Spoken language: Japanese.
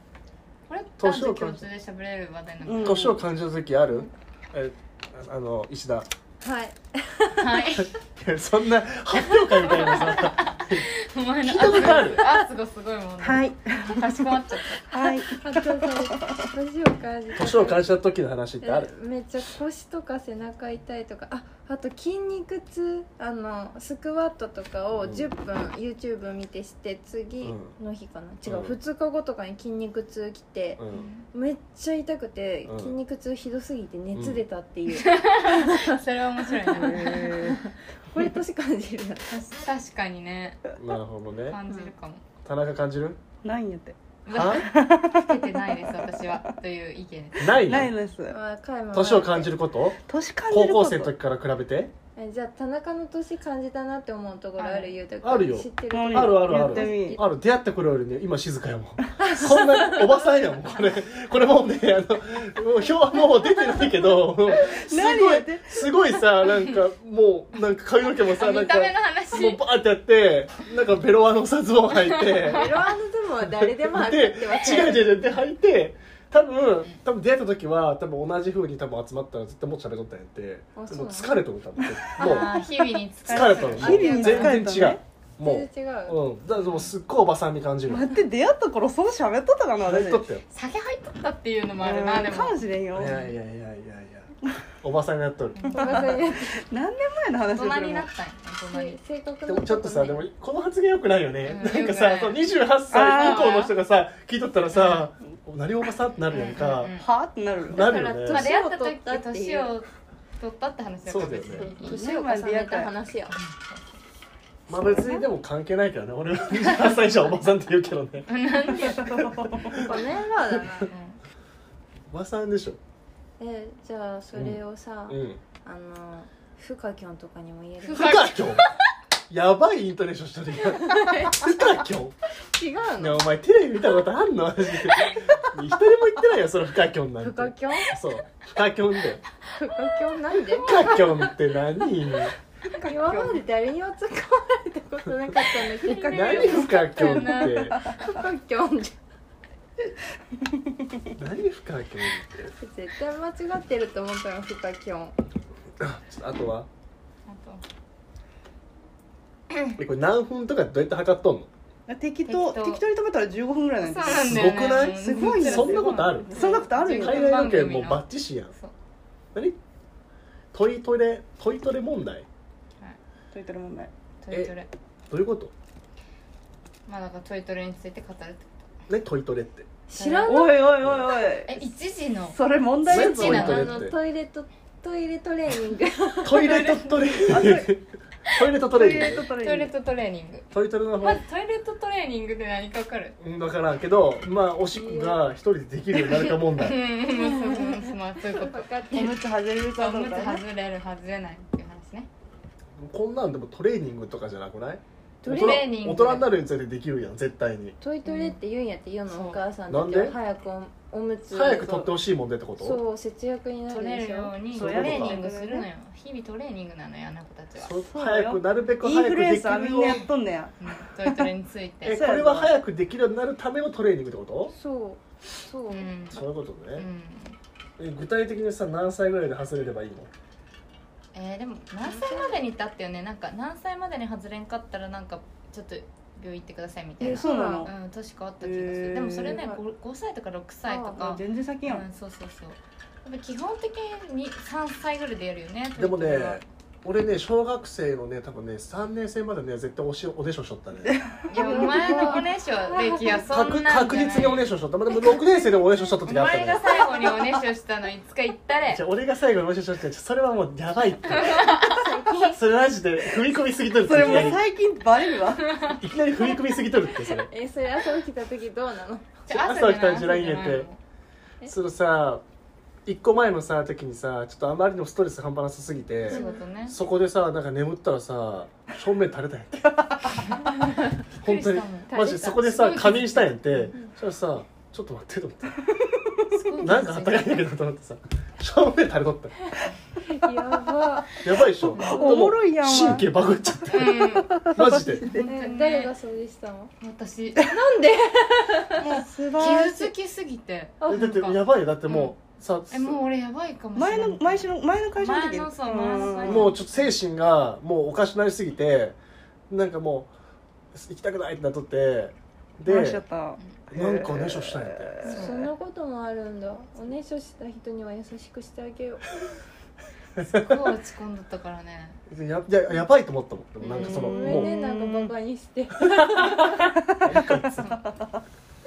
これ男年を女感共じ通で喋れる話題なうのん年を感じた時あるえあの石田はいかはいいやそんな発表会みたいな さお前の 聞いたことある圧がすごいもんねはいかしこまっちゃっ はい 発表された年を感じた年を感じた時の話ってあるえめっちゃ腰とか背中痛いとかああと筋肉痛あのスクワットとかをうん10分 YouTube 見てして次の日かな、違う、うん2日後とかに筋肉痛きてう、んめっちゃ痛くて、うん筋肉痛ひどすぎて熱出たっていう、たそれは面白いねえ これ年感じるなた確かにねなるほどね感じるかも田中感じ るーないんやってはつけてないです私はという意見ですないのないですまあ加山は年を感じること年感じ高るこ校生のと時から比べてえじゃあ田中の年感じたなって思うところああるるゆうたくんあるよ知ってる何あるあるある言ってみある出会ってくるよりね今静かやもんこんなおばさんやもんこれこれもうねあの表はもう出てないけどす何ごやいってすごいさなんかもうなんか髪の毛もさなん見かた目のも話うバーってやってなんかベロワのさズボン履いてベロアのズボンは誰でもあるでってわけ 違う違う違うで履いて多分多分出会った時は多分同じ風に多分集まったら絶対もっと喋っとったんやってあそうなものう疲れとる多分もあうー日々に疲れ疲たれのもてう日々全に然疲れたの違うねも全然違ううんだからもうすっごいおばさんに感じる待って出会った頃そう喋っとったかなあれ私とったよ酒入っとったっていうのもあるなでもかもしれんよいやいやいやいやいやおばさんになっとるうごめんなさいね何年前の大話人するになのったんや大人 正に正確でなもちょっとさでもこの発言よくないよね、うんなんか良さくそなのい28歳以あー降の人がさ聞いとったらさ「何おばさん?」ってなるやんか、うんうんうんはあってな るだなるかよらねまあ出会った年を取ったっていう時年を取ったって話だから別そうだよねにいい年を重ねた話やまあ別にでも関係ないけどね俺は28歳以上はおばさんって言うけどねこの野郎だなおばさんでしょ えじゃあそれをさ、うんあのふかきょんとかにも言えるふ不可教やばいイントネーションしてるやん不可教違うねのお前テレビ見たことあんのマジで一人も言ってないよそれ不可教なんてふかきょんそう不可教だよふかきょんなんで不可教って何今まで誰にも使われたことなかったんだけどふか何不可教ってきょんじ何不可教ってゃん絶対間違ってると思ったのふかきょんあとはあえこれ何分とかどうやって測っとんの適当適当適当に食べたら15分ぐらいなんとですそうなんだすごよねくないすごいねそんなことあるそんなことあるよ海外ロケもうバッチシやんそう何トイトレトイトレ問題といてる問題トイトレどういうことまあだからトイトレについて語るってねトイトレって知らんおいおいおいえおい一時のそれ問題全や部トイトぞレあっのてトイレとトイレトレーニン グトイレットトレーニングトイレットトレーニングトトイイレレッットトレーニングトイトレのま方ずトイレットトレーニングって何か分かるうんわからんけどまあおしっこが一人でできるようになるか問うん題そうそうそうまあそういう こと分かっトておるむつ外れるおかどうむつかね外れる外れないっていう話ねこんなんでもトレーニングとかじゃなくないトーレニング大人大人になるにつれてできるやん絶対にトイトレって言うんやって言うそうのお母さんなんで早くおおむつを早く取ってほしいもんでってことそう節約になる取れでしるよょうにトそうレいうこーとかニングするのよ日々トレーニングなのよあの子たちは、そうそうだよ早くなるべくイン早フくルエでンきサーみるんよなやっとんねやうん、トイトレについえてこれは早くできるようになるためのトレーニングってことそうそう、うんそういうことうね、んえ具体的にさ何歳ぐらいで外れればいいのえーでも何歳までに至ってよねなんか何歳までに外れんかったらなんかちょっと病院行ってくださいみたいえなそうなのうん確かあった気がするへーでもそれね 5, 歳とか6歳とあか全然先やうんん、そうそうそうやっぱ基本的に3歳ぐらいでやるよねでもトリねッ俺ね小学生のね多分ね3年生までね絶対おしオデーションしとったねクはいやお前のおねしょできや そんなんじゃ確ない確実にオデーションしとった、まあ、でも6年生でもオデーションしとったお時あった前がね最後におねしょしたのいつか言ったれじゃあ俺が最後にオデーションしとったそれはもうやばいって それマジで踏み込みすぎとるってそいれきもなうり最近バレるわいきなり踏み込みすぎとるってそれえそれ朝起きた時どうなのじゃあ朝朝起きたら地雷入れて えそのさ一個前のさ時にさちょっとあまりにもストレス半端なさすぎて仕事ねそこでさなんか眠ったらさ正面垂れたんやって本当にびっくりしマジそこでさすごい仮眠したんやってそしたらさちょっと待ってと思ってたもんなんかあったかいんだけどと思ってさ正面垂れとっ やば、たやばいでしょおもろいやんわ神経バグっちゃっうんたマジで本当にねね、誰が掃除したの私素晴傷らしついきすぎてあえだってやばいよだってもうさえもう俺やばいかもしれ前ないの前の前の会社の時前のそう前の会社もうちょっと精神がもうおかしくなりすぎてなんかもう行きたくないってなっとってで話しちゃったなんかおねしょしたんやってそんなこともあるんだおねしょした人には優しくしてあげよすごい落ち込んだったからねやややばいと思ったもんでもなんかそうのごもめんうねなんかバカ にして